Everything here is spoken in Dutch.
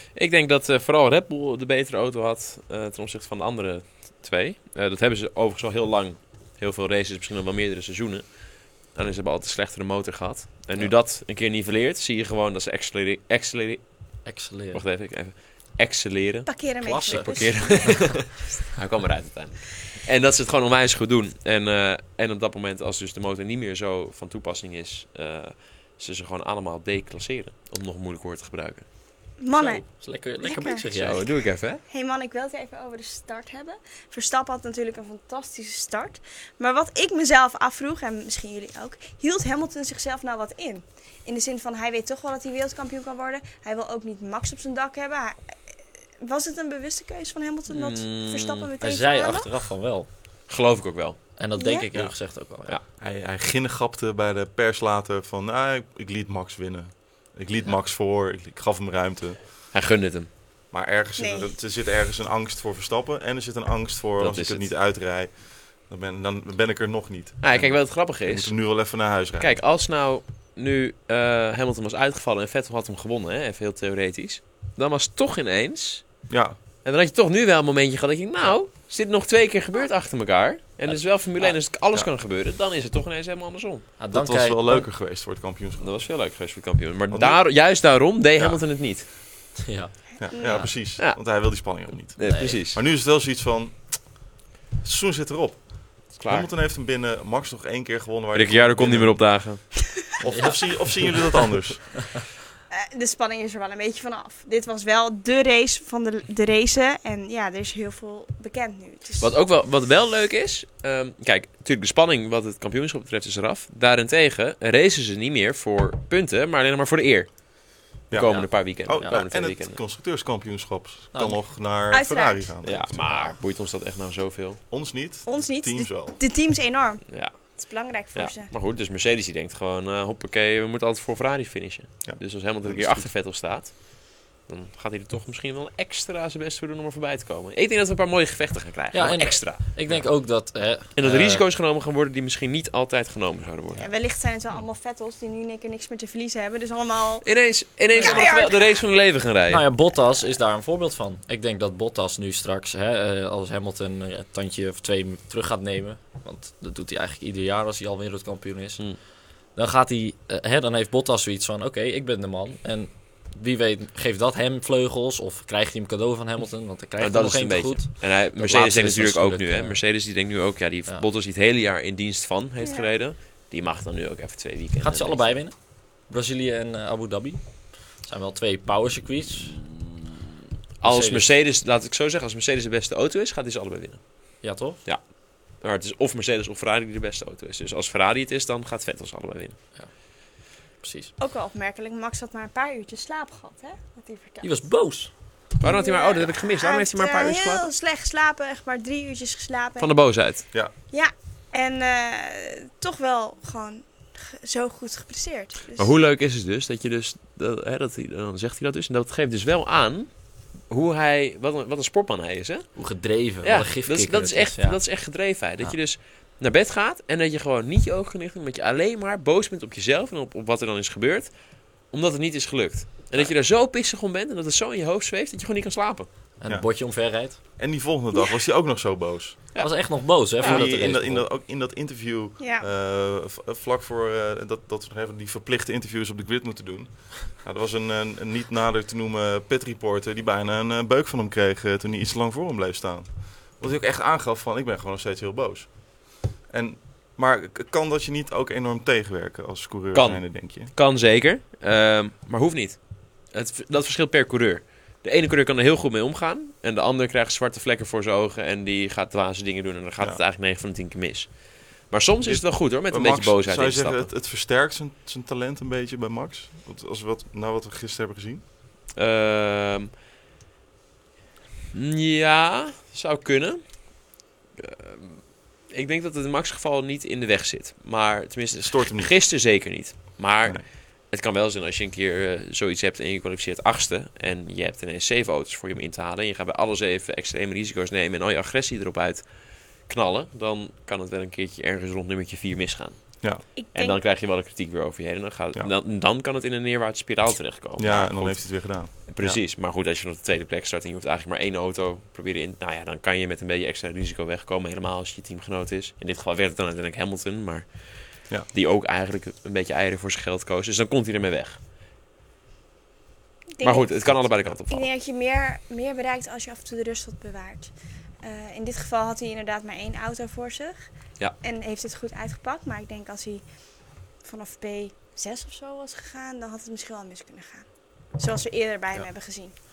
Ik denk dat eh, vooral Red Bull de betere auto had eh, ten opzichte van de andere twee. Eh, dat hebben ze overigens al heel lang. Heel veel races, misschien al wel meerdere seizoenen. En ze hebben altijd een slechtere motor gehad. En nu Ja. dat een keer niveleert, zie je gewoon dat ze accelereren. accelereren Excelleren. Wacht even, ik even. Accelereren. Parkeer een Klasse. beetje. Ik Parkeren. Hij kwam eruit uiteindelijk. En dat ze het gewoon onwijs goed doen. En, eh, en op dat moment, als dus de motor niet meer zo van toepassing is, eh, ze ze gewoon allemaal declasseren. Om nog een moeilijk woord te gebruiken. Mannen, Zo, is lekker, lekker, Lekker. bezig, jij. doe ik even, hè? Hey man, ik wil het even over de start hebben. Verstappen had natuurlijk een fantastische start. Maar wat ik mezelf afvroeg, en misschien jullie ook, hield Hamilton zichzelf nou wat in? In de zin van, hij weet toch wel dat hij wereldkampioen kan worden. Hij wil ook niet Max op zijn dak hebben. Hij- eh, was het een bewuste keuze van Hamilton dat Mm, Verstappen meteen Hij zei verhaalde? achteraf van wel. Geloof ik ook wel. En dat denk Ja? ik eerlijk Ja. gezegd ook wel. ja. Ja. Hij, hij ginnegapte bij de pers later van... Ah, ik, ik liet Max winnen. Ik liet Max voor. Ik, ik gaf hem ruimte. Hij gunde het hem. Maar ergens Nee. er, er zit ergens een angst voor verstappen. En er zit een angst voor Dat als ik is het het. niet uitrij. Dan ben, dan ben ik er nog niet. Nou, ja, kijk, wat het grappige Ik moet is. hem eh, nu wel even naar huis rijden. Kijk, als nou nu eh, Hamilton was uitgevallen en Vettel had hem gewonnen, hè, even heel theoretisch. Dan was het toch ineens. Ja, En dan had je toch nu wel een momentje gehad dat je, nou, is dit nog twee keer gebeurd achter elkaar. En dus wel Formule 1, als het alles Ja. kan gebeuren, dan is het toch ineens helemaal andersom. Ah, dan dat was krijg- wel dan- leuker geweest voor het kampioenschap. Dat was veel leuker geweest voor de kampioen. Maar Want daar, juist daarom deed Ja. Hamilton het niet. Ja. Ja, ja, Ja. precies. Ja. Want hij wil die spanning ook niet. Nee, Nee. precies. Maar nu is het wel zoiets van... Het seizoen zit erop. Klaar. Hamilton heeft hem binnen. Max nog één keer gewonnen. waar hij- Ricciardo komt niet meer opdagen. Of, of, zien, of zien jullie dat anders? Eh, de spanning is er wel een beetje vanaf. Dit was wel de race van de, de race. En ja, er is heel veel bekend nu. Het is- Wat ook wel, wat wel leuk is, ehm, kijk, natuurlijk de spanning wat het kampioenschap betreft is eraf. Daarentegen racen ze niet meer voor punten, maar alleen maar voor de eer. De Ja. komende Ja. paar weekenden. Oh, de ja, komende en twee het weekenden. constructeurskampioenschap kan Nou, nog naar Uiteraard. Ferrari gaan. Ja, maar boeit ons dat echt nou zoveel? Ons niet. Ons niet. Teams De, wel. de teams enorm. Ja, Het is belangrijk voor ja. ze. maar goed, dus Mercedes die denkt gewoon, eh hoppakee, we moeten altijd voor Ferrari finishen. Ja. Dus als helemaal Dat een is keer goed. achter Vettel staat, Dan gaat hij er toch misschien wel extra zijn best voor doen om er voorbij te komen. Ik denk dat we een paar mooie gevechten gaan krijgen. Ja, maar en- extra. Ik denk ook dat... Hè, En dat er eh, risico's genomen gaan worden die misschien niet altijd genomen zouden worden. Ja, wellicht zijn het wel allemaal vettels die nu in één keer niks meer te verliezen hebben. Dus allemaal... Ineens, ineens Ja, allemaal ja. gewel- de race van hun leven gaan rijden. Nou ja, Bottas is daar een voorbeeld van. Ik denk dat Bottas nu straks, hè, eh, als Hamilton eh, een tandje of twee terug gaat nemen... want dat doet hij eigenlijk ieder jaar als hij al wereldkampioen is... Hmm. dan, gaat hij, eh, hè, dan heeft Bottas zoiets van, oké, ik ben de man... En wie weet geeft dat hem vleugels of krijgt hij een cadeau van Hamilton... want dan Nou, krijgt dat hij nog is het geen een te beetje. goed. En hij, Mercedes laatste denkt is natuurlijk ook nu, natuurlijk, hè. ja. Mercedes die denkt nu ook, ja, die heeft Ja. Bottas die het hele jaar in dienst van heeft Ja. gereden. Die mag dan nu ook even twee weekenden. Gaat ze allebei winnen? Brazilië en eh, Abu Dhabi. Dat zijn wel twee power circuits. Als Mercedes. Mercedes, laat ik zo zeggen, als Mercedes de beste auto is, gaat hij ze allebei winnen. Ja, toch? Maar het is of Mercedes of Ferrari die de beste auto is. Dus als Ferrari het is, dan gaat Vettel ze allebei winnen. Precies. Ook wel opmerkelijk, Max had maar een paar uurtjes slaap gehad, hè? Wat hij vertelde. Die was boos. Waarom had hij maar... Oh, dat heb ik gemist. Waarom heeft hij maar een paar uur Hij heeft, eh, geslapen? heel slecht geslapen, echt maar drie uurtjes geslapen. Van de Dus boosheid. Ja, en eh, toch wel gewoon ge- zo goed gepresteerd. Dus- Maar hoe leuk is het dus dat je dus... Dat, hè, dat hij, dan zegt hij dat dus. En dat geeft dus wel aan hoe hij... Wat een, wat een sportman hij is, hè? Hoe gedreven. Ja, wat een dat gifkikker is, dat, is het echt, ja. dat is echt gedrevenheid. Dat Ja. je dus naar bed gaat en dat je gewoon niet je ogen genicht doet. Dat je alleen maar boos bent op jezelf en op, op wat er dan is gebeurd. Omdat het niet is gelukt. En dat je daar zo pissig om bent en dat het zo in je hoofd zweeft dat je gewoon niet kan slapen. En Ja. het bordje omver rijdt. En die volgende dag was hij ook nog zo boos. Ja. was echt nog boos, hè? in, voordat die- de in, dat, race in, begon. dat, ook in dat interview, Dus, Ja. eh, v- vlak voor eh, dat, dat we nog even die verplichte interviews op de grid moeten doen. Nou, er was een, een, een niet nader te noemen pit reporter die bijna een eh, beuk van hem kreeg eh, toen hij iets te lang voor hem bleef staan. Wat hij ook echt aangaf van, ik ben gewoon nog steeds heel boos. En, maar k- kan dat je niet ook enorm tegenwerken als coureur Kan. zijnde, denk je? Kan zeker, ehm, maar hoeft niet. Het, dat verschilt per coureur. De ene coureur kan er heel goed mee omgaan. En de ander krijgt zwarte vlekken voor zijn ogen. En die gaat dwaze dingen doen. En dan gaat Ja. het eigenlijk 9 van de 10 keer mis. Maar soms is het wel goed hoor, met een Bij beetje Max, boosheid Zou in je te stappen. zeggen, het, het versterkt zijn, zijn talent een beetje bij Max? Want Als we wat, nou wat we gisteren hebben gezien. Ehm, ja, zou kunnen. Ehm, ik denk dat het in Max geval niet in de weg zit. Maar tenminste, Het stoort hem niet. gisteren zeker niet. Maar Nee. het kan wel zijn als je een keer eh, zoiets hebt en je kwalificeert achtste. En je hebt ineens zeven auto's voor je om in te halen. En je gaat bij alle zeven extreme risico's nemen en al je agressie erop uit knallen. Dan kan het wel een keertje ergens rond nummertje vier misgaan. ik En dan krijg je wel de kritiek weer over je heen. En dan, gaat, Ja. dan, dan kan het in een neerwaartse spiraal terechtkomen. Ja, en dan Goed. heeft hij het weer gedaan. Precies, maar goed, als je op de tweede plek start en je hoeft eigenlijk maar één auto proberen in. Nou ja, dan kan je met een beetje extra risico wegkomen, helemaal als je teamgenoot is. In dit geval werd het dan uiteindelijk Hamilton, maar Ja. die ook eigenlijk een beetje eieren voor zijn geld koos. Dus dan komt hij ermee weg. ik denk maar goed, dat- het kan allebei de kant op Ik vallen. denk dat je meer, meer bereikt als je af en toe de rust wat bewaart. Eh, in dit geval had hij inderdaad maar één auto voor zich. Ja. En heeft het goed uitgepakt. Maar ik denk als hij vanaf P6 of zo was gegaan, dan had het misschien wel mis kunnen gaan. Zoals we eerder bij hem hebben gezien.